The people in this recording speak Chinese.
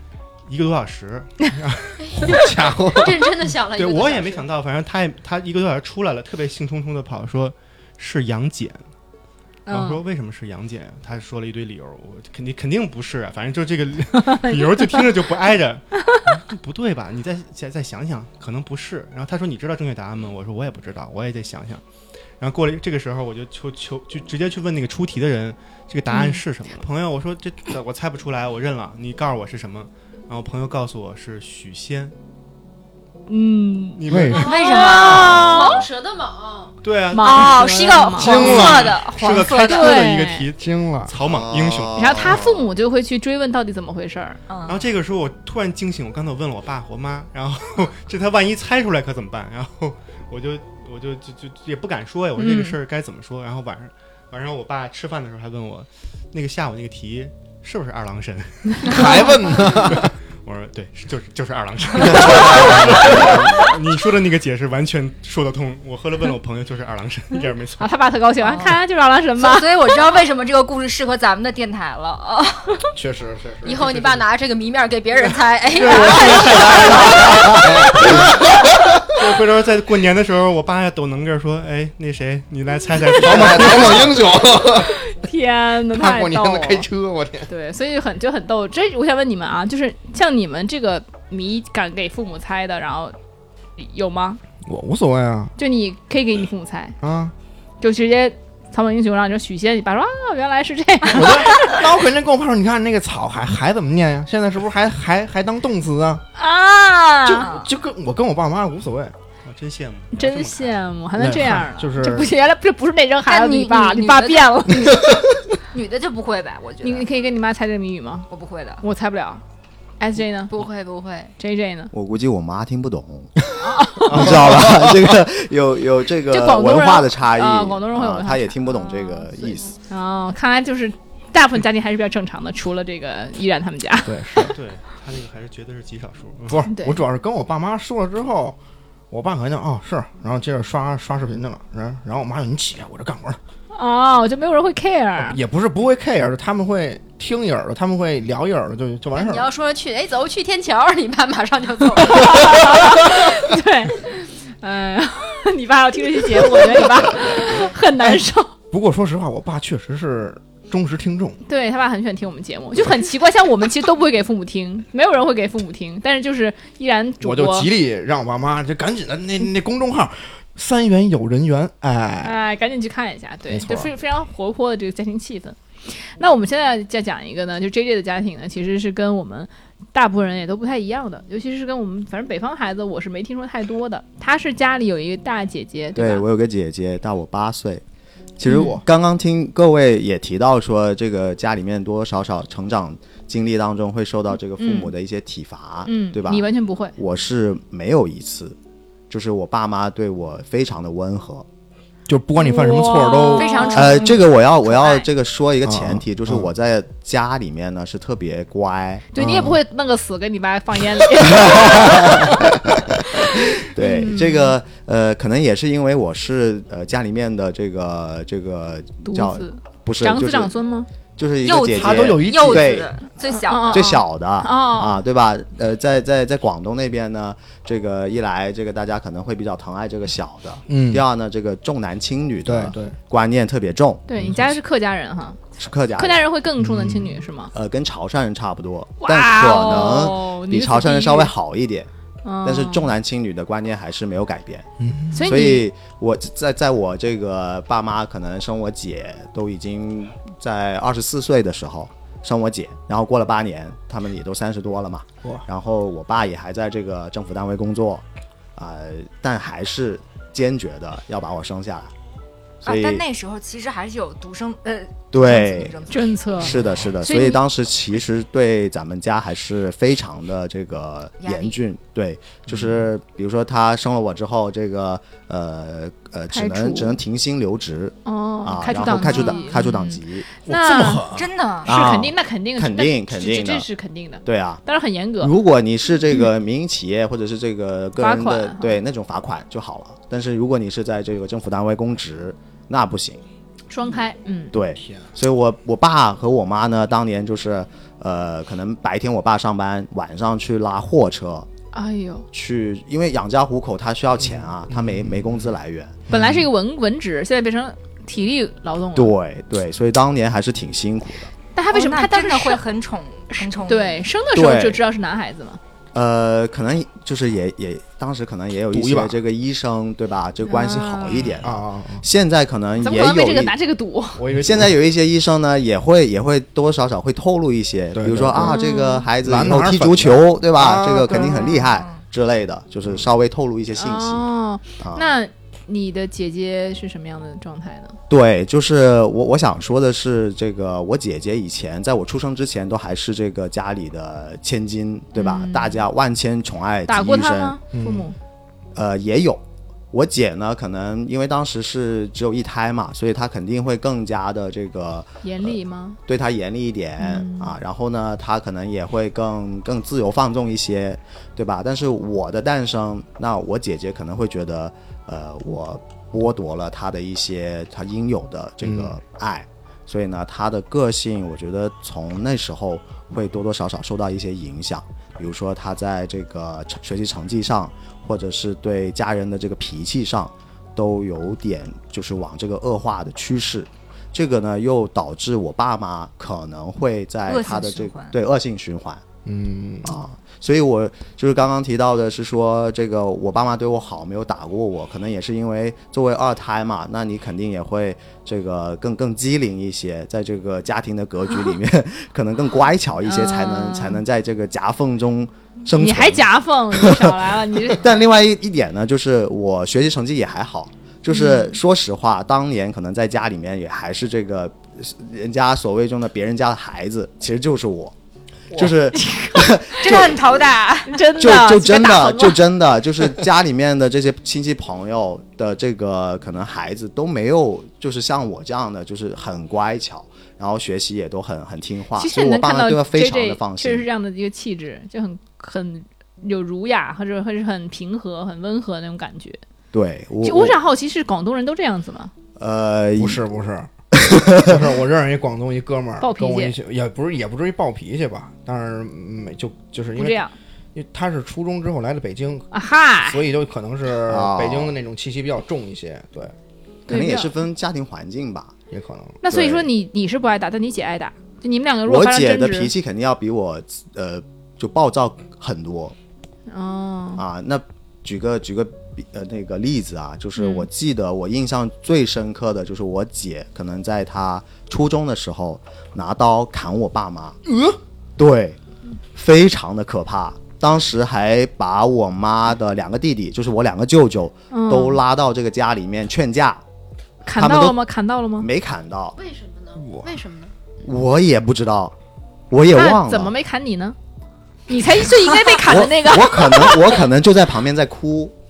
一个多小时，家伙，认真的啊想了一对个，我也没想到，反正他也他一个多小时出来了，特别兴冲冲的跑说是杨戬。然嗯后说为什么是杨戬啊？他说了一堆理由，我肯定肯定不是啊，反正就 这个理由就听着就不挨着， 我说这不对吧？你再再再想想，可能不是。然后他说你知道正确答案吗？我说我也不知道，我也得想想。然后过了这个时候，我就求求就直接去问那个出题的人，这个答嗯案是什么了？朋友，我说这这我猜不出来，我认了，你告诉我是什么？然后朋友告诉我是许仙，嗯，你啊为们什么为什么？蟒蛇的蟒，对啊，蟒哦，蛇是一个嘛黄色的，是个黄开色车的。的一个题，啊惊了，草莽英雄。哦然后他父母就会去追问到底怎么回事儿。然后这个时候我突然惊醒，我刚才我问了我爸我妈，然后这他万一猜出来可怎么办？然后我就我就就就也不敢说呀，我说这个嗯事儿该怎么说？然后晚上晚上我爸吃饭的时候还问我，那个下午那个题是不是二郎神？ 还问呢？我说对，是就是就是二郎神。 你说的那个解释完全说得通。我后来问了我朋友，就是二郎神，一点儿没错啊，。他爸特高兴，啊，看来就是二郎神吧所以。所以我知道为什么这个故事适合咱们的电台了啊！ 确实，确实，以后你爸拿着这个谜面给别人猜，哎， 所以回头在过 年的时候，我爸抖能个说，哎，那谁，你来猜猜草莽草莽英雄，天哪， 大太过年逗了！的开车，我天！对，所以就很就很逗。这我想问你们啊，就是像你们这个谜敢给父母猜的，然后有吗？我无所谓啊就你可以给你父母猜，啊！就直接草本英雄，然后你就许仙，你爸说啊，原来是这样。我就那我肯定跟我爸说，你看那个草还还怎么念呀？现在是不是还还还当动词啊？啊，就就跟我跟我爸妈无所谓，我啊真羡慕，真羡慕，还能这样呢？就是这不行，原来这不是那扔孩子，但你你爸，你你爸你变了。女的就不会吧？我觉你你得可以跟你妈猜这个谜语吗？我不会的。我猜不了。S J 呢不会不会， ？J J 呢？我估计我妈听不懂，你知道吧？ 这个有有这个啊就广东人文化的差异，啊广东人会有啊文化她也差听不懂这个意思。哦，看来就是大部分家庭还是比较正常的，除了这个依然他们家。对是。 对他那个还是绝对是极少数。不是对，我主要是跟我爸妈说了之后，我爸肯定哦是，然后接着刷刷视频去了，然然后我妈说你起来，我这干活呢，哦，就没有人会哎 care。也不是不会 care，他们会听一耳朵，他们会聊一耳朵就就完事儿你了要。说去，哎，走，去天桥，你爸马上就走了。 对，嗯、你爸要听这期节目，我觉得你爸很难受。不过说实话，我爸确实是忠实听众， 对他爸很喜欢听我们节目，就很奇怪，像我们其实都不会给父母听，没有人会给父母听，但是就是依然主我就播极。力让我爸妈就赶紧的那那公众号三元有人缘，哎，哎，赶紧去看一下，对，没错就非非常活泼的这个家庭气氛。那我们现在再讲一个呢，就 J J 的家庭呢，其实是跟我们大部分人也都不太一样的，尤其是跟我们反正北方孩子，我是没听说太多的。他是家里有一个大姐姐，对吧？我有个姐姐大我八岁，其实嗯刚刚听各位也提到说，这个家里面多多少少成长经历当中会受到这个父母的一些体罚，嗯，对吧？你完全不会，我是没有一次，就是我爸妈对我非常的温和，就不管你犯什么错儿都哇非常呃，嗯这个我要我宠爱要这个说一个前提，嗯就是我在家里面呢是特别乖，对你也不会弄个死给你爸放 烟里。对、这个呃，可能也是因为我是呃家里面的这个这个独叫子、不是长就子、是长孙吗？就是一个幼姐姐，子，他都有一幼对子最小啊的，最小的哦啊，对吧？呃，在在在广东那边呢，这个一来这个大家可能会比较疼爱这个小的，嗯第，二呢，这个重男轻女对啊的对，啊观念特别重，对你家是客家人哈，是客嗯家客家人会更重男轻女是吗？呃，跟潮汕人差不多，但哇可能哦，比女子嗯潮汕人地稍狱微，好一点，但但是重男轻女的观念还是没有改变。所所以以我在在我这个爸妈可能生我姐都已经在二十四岁的时候生我姐，然后过了八年，他们也都三十多了嘛哇，然后我爸也还在这个政府单位工作，呃，但还是坚决的要把我生下来，啊所以、但那时候其实还是有独生呃对。生子女生子政策是的，是的，嗯所所以以你当时其实对咱们家还是非常的这个压力严峻，对，嗯就是比如说他生了我之后，这个呃呃，只排除能只能停薪留职哦啊，，开除然后党开除籍党开除党嗯籍，那真的哦是肯定，那肯定啊肯那定这肯定这这的是肯定的，对啊。当然很严格。如果你是这个民营企业或者是这个个人罚款的啊对那种罚款就好了，但是如果你是在这个政府单位公职，那不行。双开，嗯，对天啊，所以我我爸和我妈呢，当年就是呃，可能白天我爸上班，晚上去拉货车，哎呦，去，因为养家糊口他需要钱嗯啊，他没没工资来源。本来是一个文文职，现在变成体力劳嗯动了。，对对，所以当年还是挺辛苦的。但他为什么哦他那当真时的会生很宠很宠？对，生的时候对就知道是男孩子嘛？呃，可能就是也也当时可能也有一赌一把些这个医生对吧，就关系好一点啊。啊，啊现在可能怎么也可能有为这个一拿这个赌？我以为现在有一些医生呢，也会也会多多少少会透露一些，对嗯比如说啊，这个孩子男以的后还是踢粉的足球对吧，啊这个对肯定很厉害嗯之类的，就是稍微透露一些信息哦，啊。那你的姐姐是什么样的状态呢？对，就是我我想说的是，这个我姐姐以前在我出生之前都还是这个家里的千金，对吧？大家万千宠爱嗯集打过一他身吗，？父母嗯呃，也有。我姐呢，可能因为当时是只有一胎嘛，所以她肯定会更加的这个严厉吗？对她严厉一点、嗯啊。然后呢，她可能也会更更自由放纵一些，对吧？但是我的诞生，那我姐姐可能会觉得，呃，我剥夺了她的一些她应有的这嗯个爱，所以呢，她的个性，我觉得从那时候会多多少少受到一些影响，比如说她在这个成学习成绩上，或者是对家人的这个脾气上，都有点就是往这个恶化的趋势。这个呢又导致我爸妈可能会在恶性他的这循个环对恶性循环。嗯，啊，所以我就是刚刚提到的是说，这个我爸妈对我好，没有打过我，可能也是因为作为二胎嘛，那你肯定也会这个更更机灵一些，在这个家庭的格局里面， 可能更乖巧一些，才能才能在这个夹缝中生存。你还？夹缝，你少来了， 你这但另外一一点呢，就是我学习成绩也还好。就是说实话，当年可能在家里面也还是这个人家所谓中的别人家的孩子，其实就是我，就是真的很 头大。真的就就真 别打的横了就真的就是家里面的这些亲戚朋友的这个可能孩子都没有，就是像我这样的，就是很乖巧，然后学习也都很很听话，其实所以你我能爸看妈到对 J 我 J 非常的放确实是心这。样的一个气质，就很很有儒雅，或者或者是很平和、很温和那种感觉。对，我就我想好奇，是广东人都这样子吗？呃不是不 是，就是我认识一广东一哥们儿暴，脾气跟我一起也不是也不至于暴脾气吧，但是没就就是因不为这样因为他是初中之后来了北京，啊！嗨，所以就可能是哦北京的那种气息比较重一些，对，肯定也对是分家庭环境吧。也可能。那所以对说你你是不爱打，但你姐爱打，就你们两个如果我发生姐争的执，脾气肯定要比我呃就暴躁很多哦，啊。那举个举个比呃那个例子啊，就是嗯我记得我印象最深刻的就是我姐可能在她初中的时候拿刀砍我爸妈，嗯，呃对，非常的可怕。当时还把我妈的两个弟弟，就是我两个舅舅，嗯都拉到这个家里面劝架，砍他们到都了吗？砍到了吗？没砍到，为什么呢？我为什么呢？我也不知道，我也忘那了怎么没砍你呢？你才最应该被砍的那个。啊我我可能我可能就在旁边 在哭，